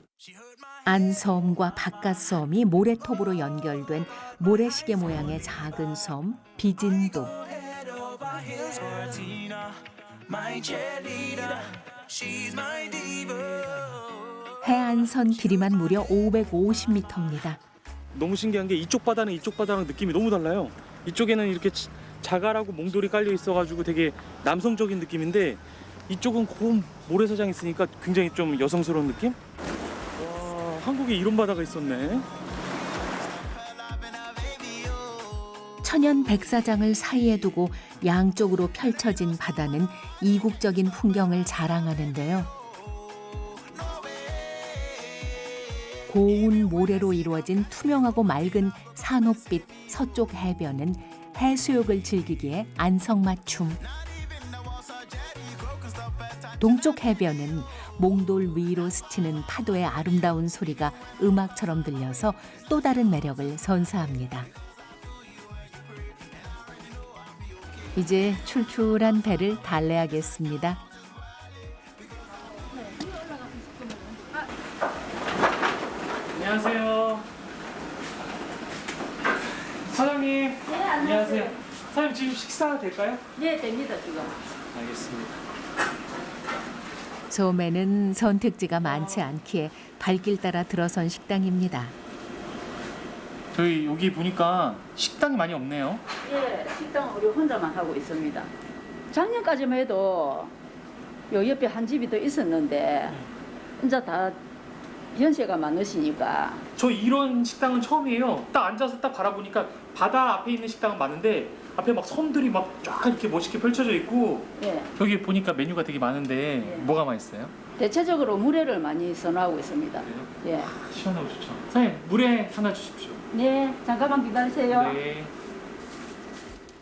안섬과 바깥섬이 모래톱으로 연결된 모래시계 모양의 작은 섬 비진도. 해안선 길이만 무려 550m입니다. 너무 신기한 게 이쪽 바다는 이쪽 바다랑 느낌이 너무 달라요. 이쪽에는 이렇게 치- 자갈하고 몽돌이 깔려 있어가지고 되게 남성적인 느낌인데 이쪽은 고운 모래사장 있으니까 굉장히 좀 여성스러운 느낌? 와 한국에 이런 바다가 있었네. 천연 백사장을 사이에 두고 양쪽으로 펼쳐진 바다는 이국적인 풍경을 자랑하는데요. 고운 모래로 이루어진 투명하고 맑은 산호빛 서쪽 해변은 해수욕을 즐기기에 안성맞춤. 동쪽 해변은 몽돌 위로 스치는 파도의 아름다운 소리가 음악처럼 들려서 또 다른 매력을 선사합니다. 이제 출출한 배를 달래야겠습니다. 안녕하세요. 사장님. 안녕하세요. 사장님 지금 식사 될까요? 네, 됩니다, 지금. 알겠습니다. 섬에는 선택지가 많지 않기에 발길 따라 들어선 식당입니다. 저희 여기 보니까 식당이 많이 없네요. 예, 식당은 우리 혼자만 하고 있습니다. 작년까지만 해도 요 옆에 한 집이 더 있었는데 이제 다 연세가 많으시니까 저 이런 식당은 처음이에요. 딱 앉아서 딱 바라보니까 바다 앞에 있는 식당은 많은데 앞에 막 섬들이 막 쫙 이렇게 멋있게 펼쳐져 있고 예, 여기 보니까 메뉴가 되게 많은데 네. 뭐가 맛있어요? 대체적으로 물회를 많이 선호하고 있습니다. 예. 시원하고 좋죠. 사장님 물에 하나 주십시오. 네, 잠깐만 기다리세요. 네.